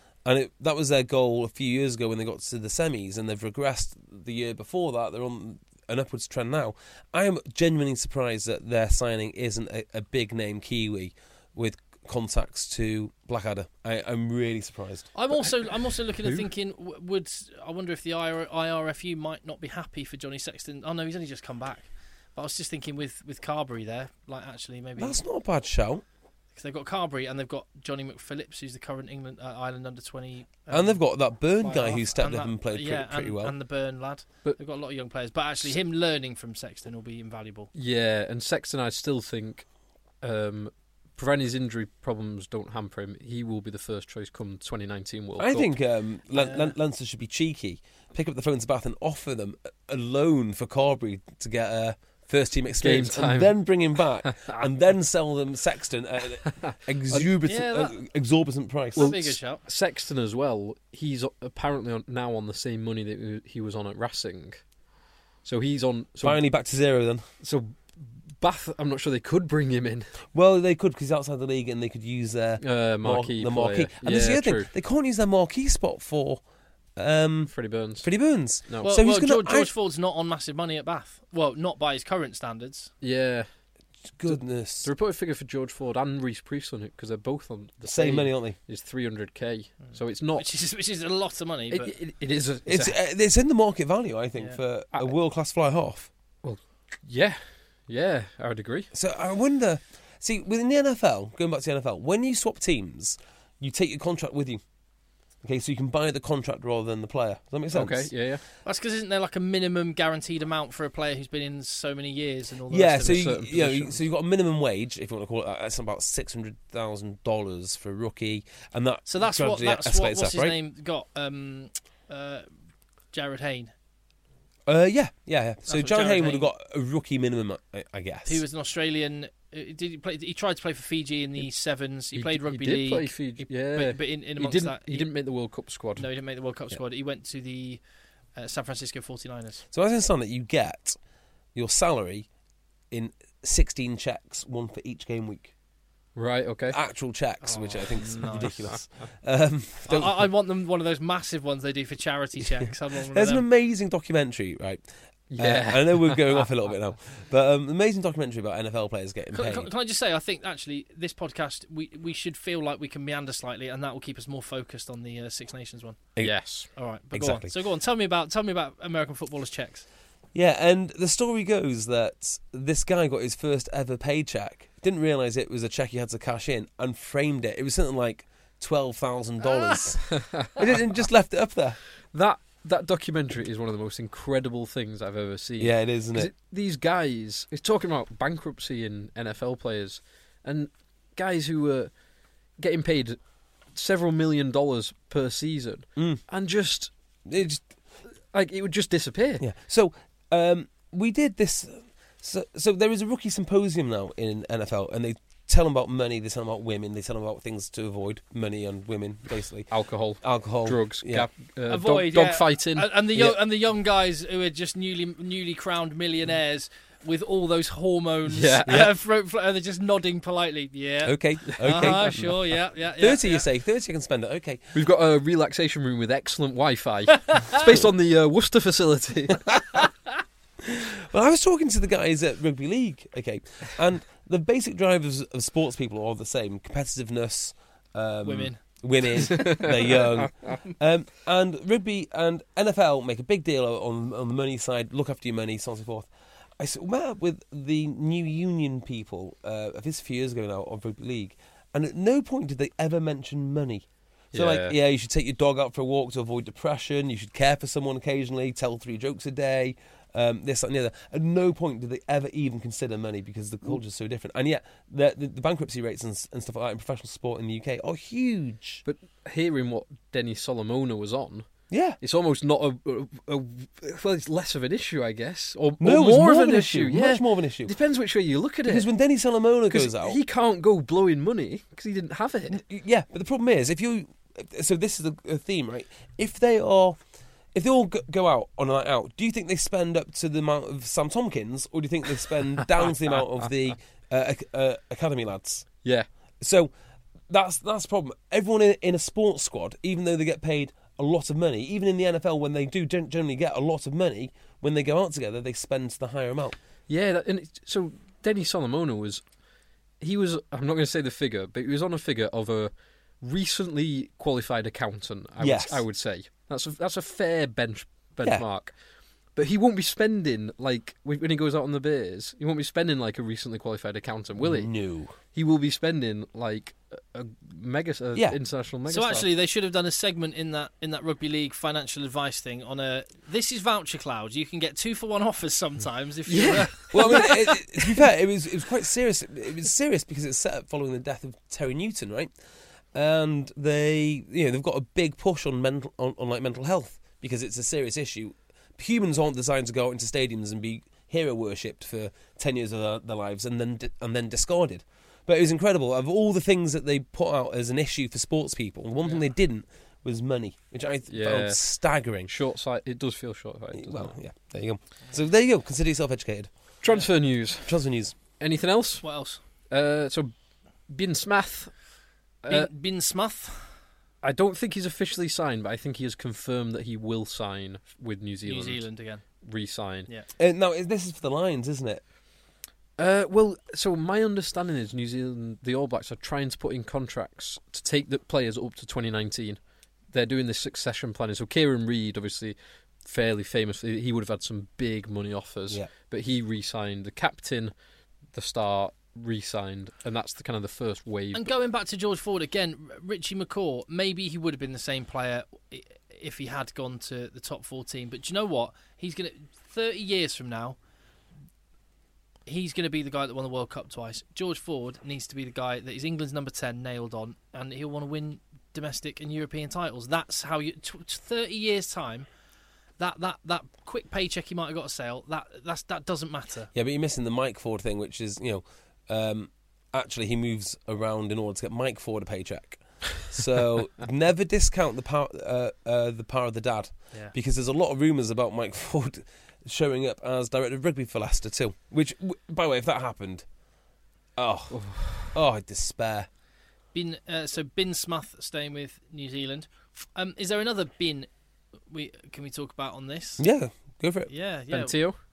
and it, that was their goal a few years ago when they got to the semis, and they've regressed the year before that. They're on an upwards trend now. I am genuinely surprised that their signing isn't a, a big name Kiwi with contacts to Blackadder. I, I'm really surprised. I'm also I'm also looking and thinking w- would I wonder if the IR, IRFU might not be happy for Johnny Sexton? Oh no, he's only just come back. But I was just thinking with with Carberry there, like actually maybe That's not a bad shout, because they've got Carberry and they've got Johnny McPhillips, who's the current England uh, Ireland under twenty. and they've got that Burn fly guy who half, stepped and up that- and played pretty, yeah, pretty and, well. and the Burn lad. But- they've got a lot of young players, but actually him learning from Sexton will be invaluable. Yeah, and Sexton, I still think, um, providing his injury problems don't hamper him, he will be the first choice come 2019 World I Cup. think um, Lan- Lan- Lancer should be cheeky, pick up the phone to Bath and offer them a loan for Carberry to get a first team experience, time. and then bring him back, and then sell them Sexton at an exorbitant, Yeah, that- uh, exorbitant price. That'd be a good shout. Sexton as well. He's apparently on, now on the same money that he was on at Racing, so he's on. So, finally back to zero then. so Bath, I'm not sure they could bring him in. Well, they could because he's outside the league, and they could use their Uh, mar- marquee the player. marquee. And this is the Yeah, other true. thing: they can't use their marquee spot for um, Freddie Burns. Freddie Burns. No. Well, so well, he's going George, to. George Ford's not on massive money at Bath. Well, not by his current standards. yeah, Goodness, the reported figure for George Ford and Reese Priestland because they're both on the same same money, aren't they? is 300k. So it's not. Mm. Which is, which is a lot of money. it, But it- it is. A, It's it's a- uh, it's in the market value, I think, Yeah. for a world class fly half. yeah, yeah. I would agree. So I wonder. See, within the NFL, going back to the NFL, when you swap teams, you take your contract with you. Okay, so you can buy the contract rather than the player. Does that make sense? Okay. Yeah. Yeah. That's because isn't there like a minimum guaranteed amount for a player who's been in so many years and all the Yeah, rest so of it? you, certain you know, you- positions. so you've got a minimum wage, if you want to call it that. That's about six hundred thousand dollars for a rookie, and that So that's what gradually that's what escalates what's up, his right? name got? Um, uh, Jared Hayne, Uh, yeah, yeah. yeah. So Jared what Jared Hayne would have Hayne- got a rookie minimum, I, I guess. who was an Australian. uh, Did he play? He tried to play for Fiji in the sevens. He, played d- rugby he did league. Play Fiji. He- yeah, but, but in, in he amongst didn't. that, he, didn't make the World Cup squad. No, he didn't make the World Cup squad. He went to the uh, San Francisco 49ers. So as I understand it, you get your salary in sixteen checks, one for each game week. Right. Okay. Actual checks, which I think is nice. ridiculous. Um, I, I I want them one of those massive ones they do for charity checks. I want one of There's an them. amazing documentary, right? Uh, yeah. I know we're going off a little bit now, but um, amazing documentary about NFL players getting Can, paid. can, can I just say, I think actually this podcast we, we should feel like we can meander slightly, and that will keep us more focused on the uh, Six Nations one. yes. All right, but go Exactly. on. So go on. Tell me about tell me about American footballers' checks. Yeah, and the story goes that this guy got his first ever paycheck, didn't realise it was a check he had to cash in, and framed it. It was something like twelve thousand dollars, and just left it up there. That that documentary is one of the most incredible things I've ever seen. Yeah, it is, isn't 'Cause it? These guys, it's talking about bankruptcy in NFL players, and guys who were getting paid several million dollars per season, Mm. and just It just like it would just disappear. Yeah. So um, we did this. So, so there is a rookie symposium now in NFL, and they tell them about money, they tell them about women, they tell them about things to avoid money and women, basically. Alcohol, Alcohol, drugs, yeah. gap, uh, Avoid dog, dog yeah. fighting. and, and the young, Yeah. and the young guys who are just newly newly crowned millionaires with all those hormones. Yeah. uh, fro- fro- and they're just nodding politely. Yeah. Okay, okay. Uh-huh, sure. Yeah. Yeah. yeah, Thirty, yeah. you say thirty, I can spend it. Okay. We've got a relaxation room with excellent Wi-Fi. it's based on the uh, Worcester facility. Well, I was talking to the guys at rugby league, okay, and the basic drivers of sports people are all the same: competitiveness, um, Women. women, they're young, um, and rugby and NFL make a big deal on on the money side. Look after your money, so on and so forth. I s- met up with the new union people. Uh, I think it's a few years ago now of rugby league, and at no point did they ever mention money. So like, Yeah. yeah, you should take your dog out for a walk to avoid depression. You should care for someone occasionally. Tell three jokes a day. Um, this that, and the other. At no point did they ever even consider money because the culture's so different. And yet, the, the, the bankruptcy rates and, s- and stuff like that in professional sport in the UK are huge. but hearing what Denny Solomona was on, Yeah, it's almost not a, a, a- well, it's less of an issue, I guess, or, No, or it was more, of an, issue. yeah. much more of an issue. Depends which way you look at because it. when Denny Salamona 'Cause goes out, he can't go blowing money because he didn't have it. yeah. But the problem is, if you, so this is a, a theme, right? If they are, if they all go- go out on a night out, do you think they spend up to the amount of Sam Tompkins, or do you think they spend down to the amount of the uh, ac- uh, academy lads? Yeah, So that's that's the problem. Everyone in, in a sports squad, even though they get paid a lot of money, even in the NFL when they do gen- generally get a lot of money, when they go out together, they spend the higher amount. yeah. That, and it, so Denny Solomona was, he was. I'm not going to say the figure, but he was on a figure of a recently qualified accountant. I, Yes. would, I would say that's a, that's a fair bench benchmark. But he won't be spending like when when he goes out on the beers. He won't be spending like a recently qualified accountant, will he? No. He will be spending like a, a mega, a Yeah. international mega. So actually, they should have done a segment in that in that rugby league financial advice thing on a. This is voucher cloud. You can get two for one offers sometimes if you. uh, Yeah. Well, I mean, it, it, to be fair, it was it was quite serious. It was serious because it's set up following the death of Terry Newton, right? And they, you know, they've got a big push on mental on, on like mental health because it's a serious issue. Humans aren't designed to go out into stadiums and be hero worshipped for ten years of their, their lives and then di- and then discarded. But it was incredible. Of all the things that they put out as an issue for sports people, the one thing they didn't was money, which I th- Yeah. found staggering. short sight. It does feel short sighted. Well, Well, yeah, there you go. So there you go. Consider yourself educated. transfer news. Transfer news. Anything else? What else? Uh, so, Bin Smath. Bin, Uh, Bin Smuth, I don't think he's officially signed, but I think he has confirmed that he will sign with New New Zealand. Zealand again. Re-sign. Yeah. Uh, no, it- this is for the Lions, isn't it? Uh, well, so my understanding is New Zealand, the All Blacks are trying to put in contracts to take the players up to 2019. They're doing this succession planning. So Kieran Reid, obviously, fairly famous, he would have had some big money offers, Yeah. but he re-signed. The captain, the star, re-signed, and that's the kind of the first wave. And going back to George Ford again, R- Richie McCaw, maybe he would have been the same player i- if he had gone to the top 14. But do you know what? He's going to, 30 years from now, he's going to be the guy that won the World Cup twice. George Ford needs to be the guy that is England's number 10 nailed on, and he'll want to win domestic and European titles. That's how you, t- 30 years' time. That, that that quick paycheck he might have got a sale that that's that doesn't matter. Yeah, but you're missing the Mike Ford thing, which is you know, um, actually he moves around in order to get Mike Ford a paycheck. So never discount the power, uh, uh, the power of the dad, Yeah. because there's a lot of rumours about Mike Ford showing up as director of rugby for Leicester too. Which, w- by the way, if that happened, oh, oh, I'd despair. Bin uh, so Bin Smith staying with New Zealand. Um, is there another bin we can we talk about on this? Yeah, go for it. Yeah, yeah. Bentio?